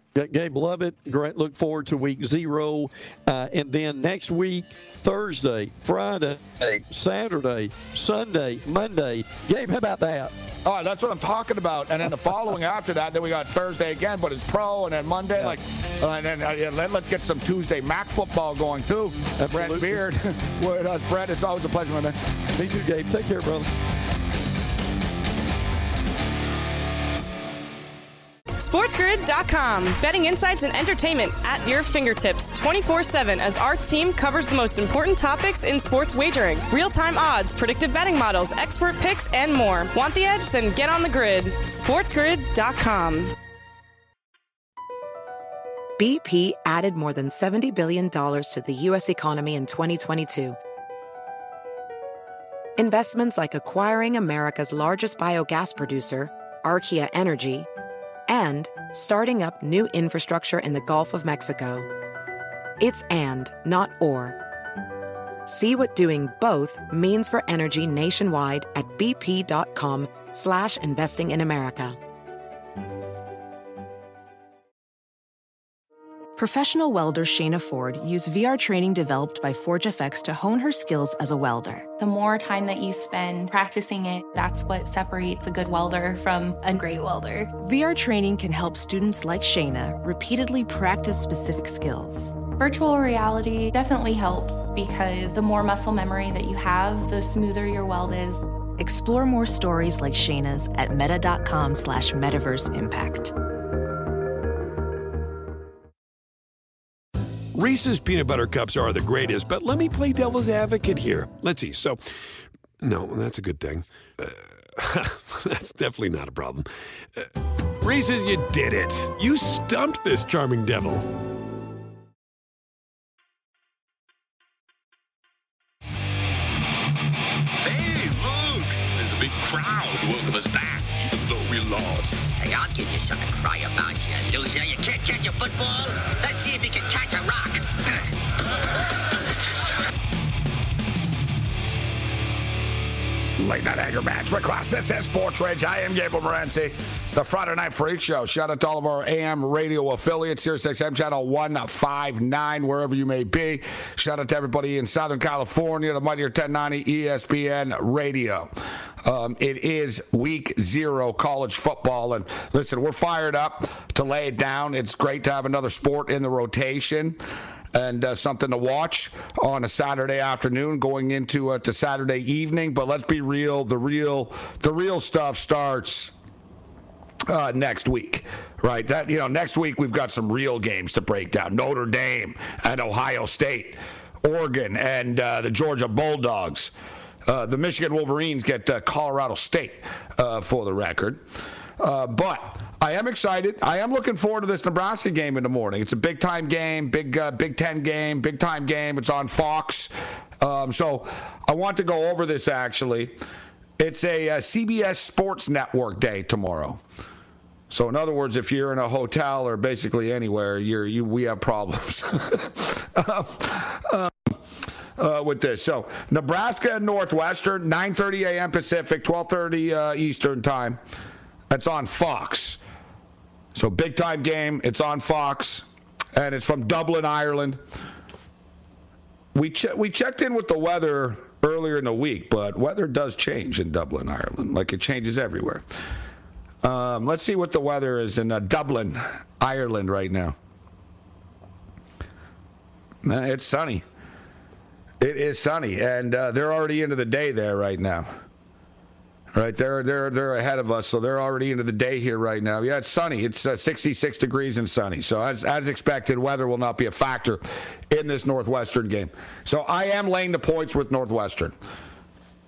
Gabe, love it. Great. Look forward to week zero. Uh, and then next week, Thursday, Friday, Saturday, Sunday, Monday. Gabe, how about that? All right, that's what I'm talking about. And then the following after that, then we got Thursday again, but it's pro, and then Monday, Yeah. like, uh, and then uh, yeah, let, us get some Tuesday MAC football going too. Brent Absolutely. Beard, with us, Brent. It's always a pleasure, my man. Me too, Gabe. Take care, brother. SportsGrid.com. Betting insights and entertainment at your fingertips 24 7 as our team covers the most important topics in sports wagering real time odds, predictive betting models, expert picks, and more. Want the edge? Then get on the grid. SportsGrid.com. BP added more than $70 billion to the U.S. economy in 2022. Investments like acquiring America's largest biogas producer, Archaea Energy, and starting up new infrastructure in the Gulf of Mexico. It's and, not or. See what doing both means for energy nationwide at bp.com slash investing in America. Professional welder Shayna Ford used VR training developed by ForgeFX to hone her skills as a welder. The more time that you spend practicing it, that's what separates a good welder from a great welder. VR training can help students like Shayna repeatedly practice specific skills. Virtual reality definitely helps because the more muscle memory that you have, the smoother your weld is. Explore more stories like Shayna's at meta.com slash metaverse impact. Reese's peanut butter cups are the greatest, but let me play devil's advocate here. Let's see. So, no, that's a good thing. Uh, that's definitely not a problem. Uh, Reese's, you did it. You stumped this charming devil. Hey, look! There's a big crowd welcome us back, even though we lost. Hey, I'll give you something to cry about, you loser. You can't catch a football? Let's see if you can catch a rock. Late night anger management class. This is Sports Rage. I am Gabriel Morency, the Friday Night Freak Show. Shout out to all of our AM radio affiliates, Sirius XM channel 159, wherever you may be. Shout out to everybody in Southern California, the Mightier 1090 ESPN radio. Um, it is week zero college football. And listen, we're fired up to lay it down. It's great to have another sport in the rotation and uh, something to watch on a Saturday afternoon going into uh, to Saturday evening. But let's be real, the real the real stuff starts uh, next week, right? That you know, next week we've got some real games to break down: Notre Dame and Ohio State, Oregon and uh, the Georgia Bulldogs. Uh, the Michigan Wolverines get uh, Colorado State uh, for the record. Uh, but I am excited. I am looking forward to this Nebraska game in the morning. It's a big time game, big Big Ten game, big time game. It's on Fox. Um, so I want to go over this actually. It's a, uh CBS Sports Network day tomorrow. So in other words, if you're in a hotel or basically anywhere, you're you we have problems. um, uh, with this. So Nebraska and Northwestern, 9:30 a.m. Pacific, 12:30 uh, Eastern time. That's on Fox. So big time game. It's on Fox, and it's from Dublin, Ireland. We che- we checked in with the weather earlier in the week, but weather does change in Dublin, Ireland, like it changes everywhere. Um, let's see what the weather is in uh, Dublin, Ireland, right now. Uh, it's sunny. It is sunny, and uh, they're already into the day there right now. Right, they're they're they're ahead of us, so they're already into the day here right now. Yeah, it's sunny. It's uh, 66 degrees and sunny. So as as expected, weather will not be a factor in this Northwestern game. So I am laying the points with Northwestern.